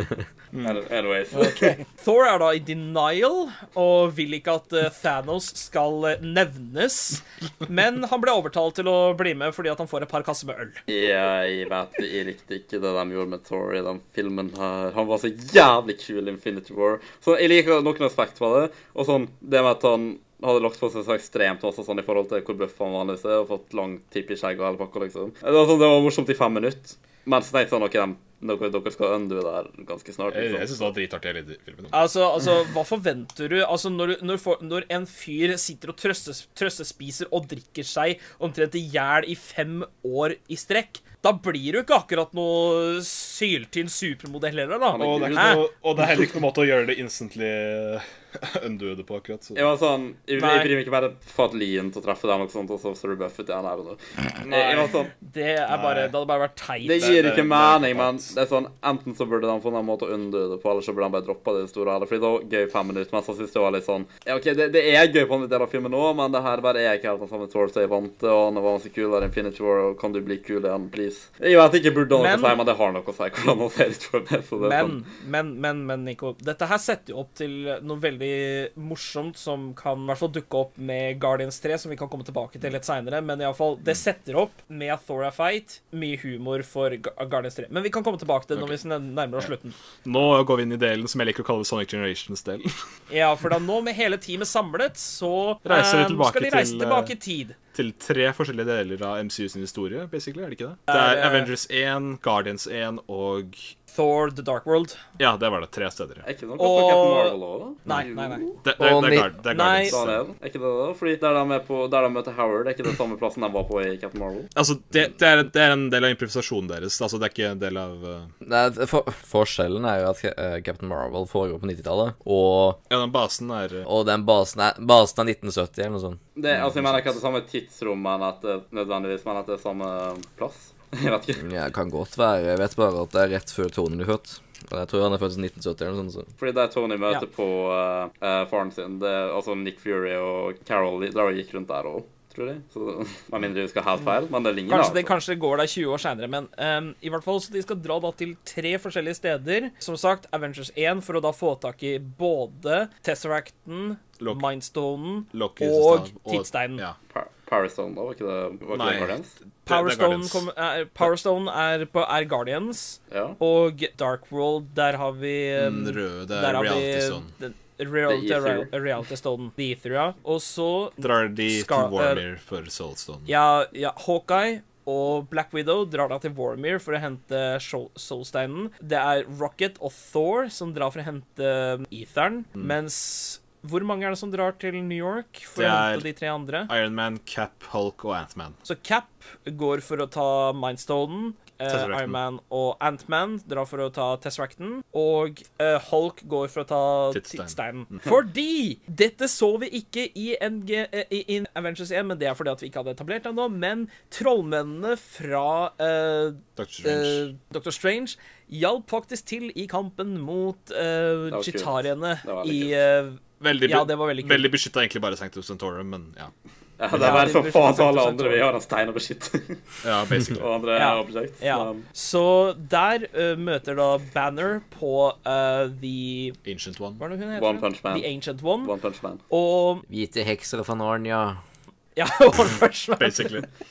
Any- Anyways. Thor er da i denial og vil ikke at eh, Thanos skal eh, nevnes. Men han ble overtalt til å bli med fordi at han får et par kasser med øl. Ja, jeg vet det. Jeg likte ikke det de gjorde med Thor i den filmen her. Han var så jævlig kul i Infinity War. Så jeg liker noen aspekt ved det. Og sånn, det med at han hadde lagt på seg så ekstremt masse sånn i forhold til hvor bøff han vanligvis er, og fått lang tipp i skjegget og hele pakka, liksom. Det var, sånn, det var morsomt i fem minutter. Men så tenkte jeg sånn, ok, dere, dere skal undo det her ganske snart, Jeg, jeg liksom. syns det var dritartig. hele filmen. Altså, altså, hva forventer du? Altså, når, når, for, når en fyr sitter og trøstes, trøstespiser og drikker seg omtrent i hjel i fem år i strekk, da blir du ikke akkurat noe syltynn supermodell heller, da. Og det, er ikke noe, og det er heller ikke noen måte å gjøre det instantly undue det på, akkurat. Så. Jeg var sånn, jeg, Nei. jeg bryr meg ikke bare fatt lien til å treffe den og sånt, og så så du buffet igjen her og nå. Jeg, jeg var sånn, Det, er bare, det hadde bare vært teit. Det gir det- ikke det- mening, det- men det er sånn, enten så burde de få en måte å unndø det på, eller så burde de bare droppe det i det store hele. Fordi det var gøy i fem minutter, men så synes jeg det var litt sånn Ja, OK, det, det er gøy på en del av filmen nå, men det her bare er ikke helt den samme Thor som jeg vant til, og han var så kul der i Infinity War, og kan du bli kul igjen, please? Jeg vet ikke, burde han Men- noe å si, men det har noe å si hvordan han ser ut for meg, så det er sånn. Men, men, men, men, Nico. Dette her setter jo opp til noe veldig veldig morsomt som kan i hvert fall dukke opp med Guardians 3, som vi kan komme tilbake til litt seinere. Men iallfall, det setter opp med a Thora Fight mye humor for Gu- Guardians 3. Men vi kan komme tilbake til det når vi sn- nærmer oss slutten. Nå går vi inn i delen som jeg liker å kalle Sonic Generations-delen. Ja, for da nå med hele teamet samlet, så eh, Reiser vi tilbake skal de reise til, eh, tilbake i tid. Til tre forskjellige deler av MCU sin historie, basically. Er det ikke det? Det er eh, Avengers 1, Guardians 1 og Thor The Dark World. Ja, det var det. Tre steder. ja. Er ikke det noe Og- for Captain Marvel òg? Nei, nei, nei. Det, det, det, er Og ni- Guard- det er Nei. Guardians. Daniel, er ikke det da? Fordi der de, er på, der de møter Howard, er ikke det samme plassen de var på i Captain Marvel? Altså, det, det, er, det er en del av improvisasjonen deres. Altså, det er ikke en del av eh, Nei, det- for, forskjellen er jo at eh, Captain Marvel foregår på 90-tallet, og, Ja, den basen er eh, og den basen er, basen er 1970 eller noe sånt. Det, altså, jeg mener ikke at det er samme tidsrom, men at det, eh, nødvendigvis, men at det er samme eh, plass. Jeg vet ikke. Ja, det Mm, kan godt være. Jeg vet bare at det er rett før Tony ble født. Og jeg tror han er født i 1970 eller noe sånt. Fordi der Tony møter Ja. på eh, eh, faren sin, det, altså Nick Fury og Carol de drev og gikk rundt der òg, tror jeg. Så Med mindre du skal ha helt feil, men det ligner. Kanskje det, altså. kanskje det går der 20 år seinere, men ehm, i hvert fall så de skal dra da til tre forskjellige steder. Som sagt, Avengers 1 for å da få tak i både Tesseracten, Loki. Mindstonen Loki, og stav- Tidssteinen. Ja. Pa- Power Stone, da? Var ikke det var ikke Nei. det Guardians? Power det er Stone Guardians. kom- er- Power Stone er, på, er Guardians, Ja. og Dark World, der har vi ehm, Den røde, det Der er har Reality vi Stone. den- Reality, The Ether. Real- Reality Stone, The Ether, ja. Og så Drar de Scar- eh, til Warmer for Soulstone. Ja, ja, Hawkeye og Black Widow drar da til Warmere for å hente Soul- Soulsteinen. Det er Rocket og Thor som drar for å hente um, Etheren. Mm. Mens hvor mange er det som drar til New York for Det å er- hente de tre andre? Iron Man, Cap, Hulk og Antman. Så Cap går for å ta Mindstonen. Uh, Tesseracten. Ironman og Antman drar for å ta Tesseracten. Og eh, Hulk går for å ta Tidssteinen. Tidssteinen. Mhm. Fordi dette så vi ikke i, NG, eh, i, i Avengers 1, men det er fordi at vi ikke hadde etablert det ennå. Men trollmennene fra eh, Dr. Strange. eh, Dr. Strange hjalp faktisk til i kampen mot eh, var kult. chitariene Det var veldig i eh, veldig ja, det var veldig kult. veldig beskytta egentlig bare Sanctus Santorum, men ja. ja, det er de bare så blir faen til sånn alle 50% andre vi har en stein å beskytte, Ja, basically. og andre Ja. objekt. Ja. men- Så der eh, møter da Banner på eh, The Ancient One. Hva er det hun heter? One Punch Man. The Ancient One. One Punch Man. Og Hvite hekser fra Narnia. ja, One Punch Man. Basically.